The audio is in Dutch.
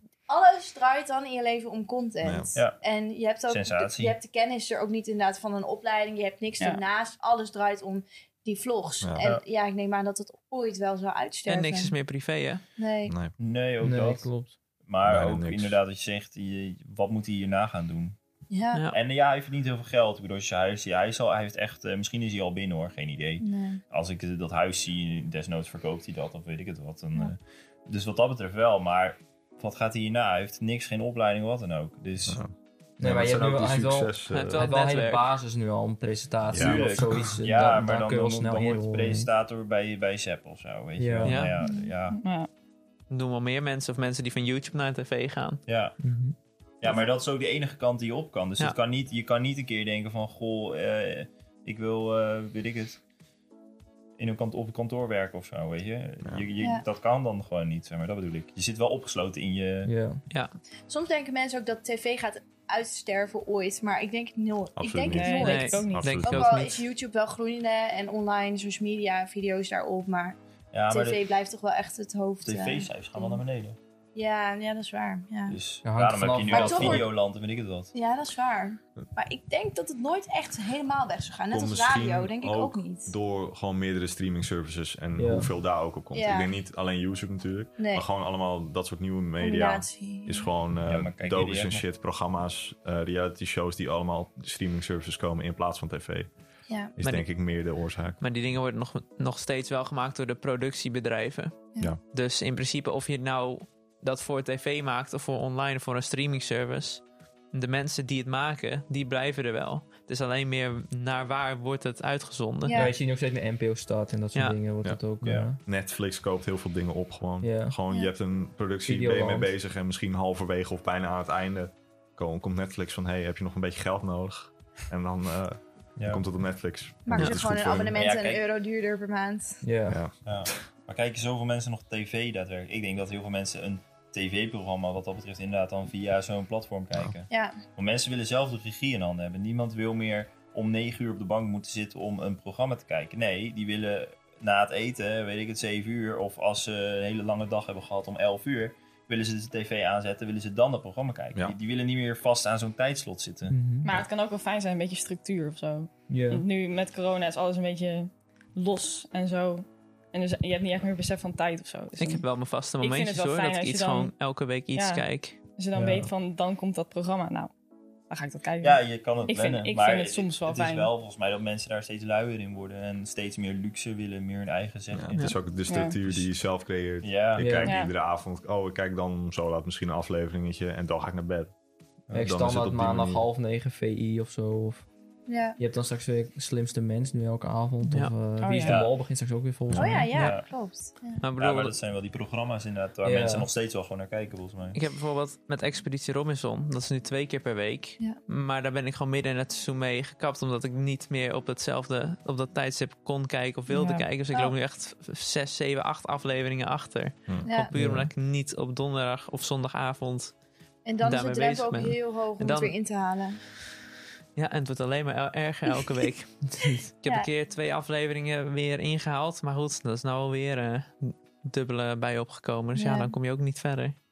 Alles draait dan in je leven om content. Ja. En je hebt ook Sensatie. je hebt de kennis er ook niet inderdaad van een opleiding. Je hebt niks Ja. ernaast. Alles draait om die vlogs. Ja. En ja, ik neem aan dat het ooit wel zou uitsterven. En niks is meer privé, hè? Nee. Nee. Nee, ook nee, dat. klopt. Maar Bijna ook niks. inderdaad wat je zegt, je- wat moet hij hierna gaan doen? Ja. Ja. En ja, hij verdient heel veel geld. Ik bedoel, als je huis, ja, hij, is al, hij heeft echt, eh, misschien is hij al binnen hoor, geen idee. Nee. Als ik eh, dat huis zie, desnoods verkoopt hij dat, of weet ik het wat. Dan, Ja. eh, dus wat dat betreft wel, maar wat gaat hij hierna? Hij heeft niks, geen opleiding, wat dan ook. Dus Ja. Nee, maar je hebt nu wel, hij heeft wel, een hele basis nu al, een presentatie Ja. of zoiets. ja, maar dan, kun je wel dan, snel dan wordt de presentator bij, bij Sepp of zo, weet je Ja. wel. Ja. Ja, ja, Ja. Doen wel meer mensen of mensen die van YouTube naar tv gaan. ja. Mhm. Ja, maar dat is ook de enige kant die je op kan. Dus Ja. het kan niet, je kan niet een keer denken van... Goh, eh, ik wil, eh, weet ik het... In een kant, op een kantoor werken of zo, weet je. Ja. je, je Ja. Dat kan dan gewoon niet, zeg maar. Dat bedoel ik. Je zit wel opgesloten in je... Ja. Soms denken mensen ook dat tv gaat uitsterven ooit. Maar ik denk het nul. Ik Absoluut denk niet. het Nee, nooit. denk ik ook niet. Denk ik Ook ook al niet. is YouTube wel groeiende en online social media video's daarop, maar Ja, maar tv de blijft toch wel echt het hoofd. eh. tv-cijfers gaan wel naar beneden. Ja, ja, dat is waar. Ja. Dus Ja, daarom heb je nu Maar al Videoland en weet ik het wat. ja, dat is waar. Maar ik denk dat het nooit echt helemaal weg zou gaan. Net Komt als radio, denk ik ook niet. Door gewoon meerdere streaming services en Ja. hoeveel daar ook op komt. Ja. Ik denk niet alleen YouTube natuurlijk, Nee, maar gewoon allemaal dat soort nieuwe media. combinatie. Is gewoon eh kijk, docus die en shit, programma's, eh, reality shows die allemaal streaming services komen in plaats van tv. Ja. Is Maar denk ik meer de oorzaak. Maar die dingen worden nog, nog steeds wel gemaakt door de productiebedrijven. Ja. Dus in principe, of je het nou dat voor tv maakt of voor online of voor een streaming service, de mensen die het maken, die blijven er wel. Het is alleen meer naar waar wordt het uitgezonden. Ja. Ja, je ziet nog steeds met NPO start en dat soort Ja. dingen wordt Ja. het ook. Ja. eh, Netflix koopt heel veel dingen op gewoon. Ja. Gewoon, Ja. je hebt een productie, ben je mee bezig en misschien halverwege of bijna aan het einde kom- komt Netflix van, hey, heb je nog een beetje geld nodig? En dan eh, Ja. komt het op Netflix. Ze is gewoon een abonnement Ja, een euro duurder per maand. ja. Ja. Ja. Maar kijken zoveel mensen nog tv daadwerkelijk? Ik denk dat heel veel mensen een tv-programma wat dat betreft inderdaad dan via zo'n platform kijken. Ja, Want mensen willen zelf de regie in handen hebben. Niemand wil meer om negen uur op de bank moeten zitten om een programma te kijken. Nee, die willen na het eten, weet ik het, zeven uur. Of als ze een hele lange dag hebben gehad om elf uur. Willen ze de tv aanzetten, willen ze dan het programma kijken. Ja. Die, die willen niet meer vast aan zo'n tijdslot zitten. Mhm. Maar het kan ook wel fijn zijn, een beetje structuur of zo. Ja. Want nu met corona is alles een beetje los en zo. En dus, je hebt niet echt meer besef van tijd of zo. Dus Ik heb wel mijn vaste Ik vind momentjes het wel hoor, fijn dat ik als iets je dan- gewoon elke week iets Ja. kijk. als je dan Ja. weet van, dan komt dat programma. Nou, dan ga ik dat kijken. Ja, je kan het Ik vind- plannen, ik maar vind het soms wel het fijn. is wel volgens mij dat mensen daar steeds luier in worden. En steeds meer luxe willen, meer hun eigen Ja, zeggen. het is ook de structuur die je zelf creëert. Ja, Ik Ja. kijk Ja. iedere avond, oh ik kijk dan zo laat misschien een afleveringetje en dan ga ik naar bed. Ik het standaard maandag half negen VI of zo. Of, ja. je hebt dan straks weer slimste mens nu elke avond. Ja. Of eh, Oh, Wie is ja. de Mol begint straks ook weer volgens Oh mij. ja, ja, Ja. klopt. Ja. Maar bedoel, maar dat zijn wel die programma's inderdaad waar Ja. mensen nog steeds wel gewoon naar kijken volgens mij. ik heb bijvoorbeeld met Expeditie Robinson, dat is nu twee keer per week. Ja. Maar daar ben ik gewoon midden in het seizoen mee gekapt, omdat ik niet meer op hetzelfde, op dat tijdstip kon kijken of wilde Ja. kijken. Dus ik Oh. loop nu echt zes, zeven, acht afleveringen achter. Ja. Gewoon puur omdat ik niet op donderdag of zondagavond En dan is de drempel ook ben. heel hoog om En dan- het weer in te halen. Ja, en het wordt alleen maar erger elke week. ik heb Ja. een keer twee afleveringen weer ingehaald. Maar goed, dat is nou alweer eh dubbele bij opgekomen. Dus ja. Ja. dan kom je ook niet verder.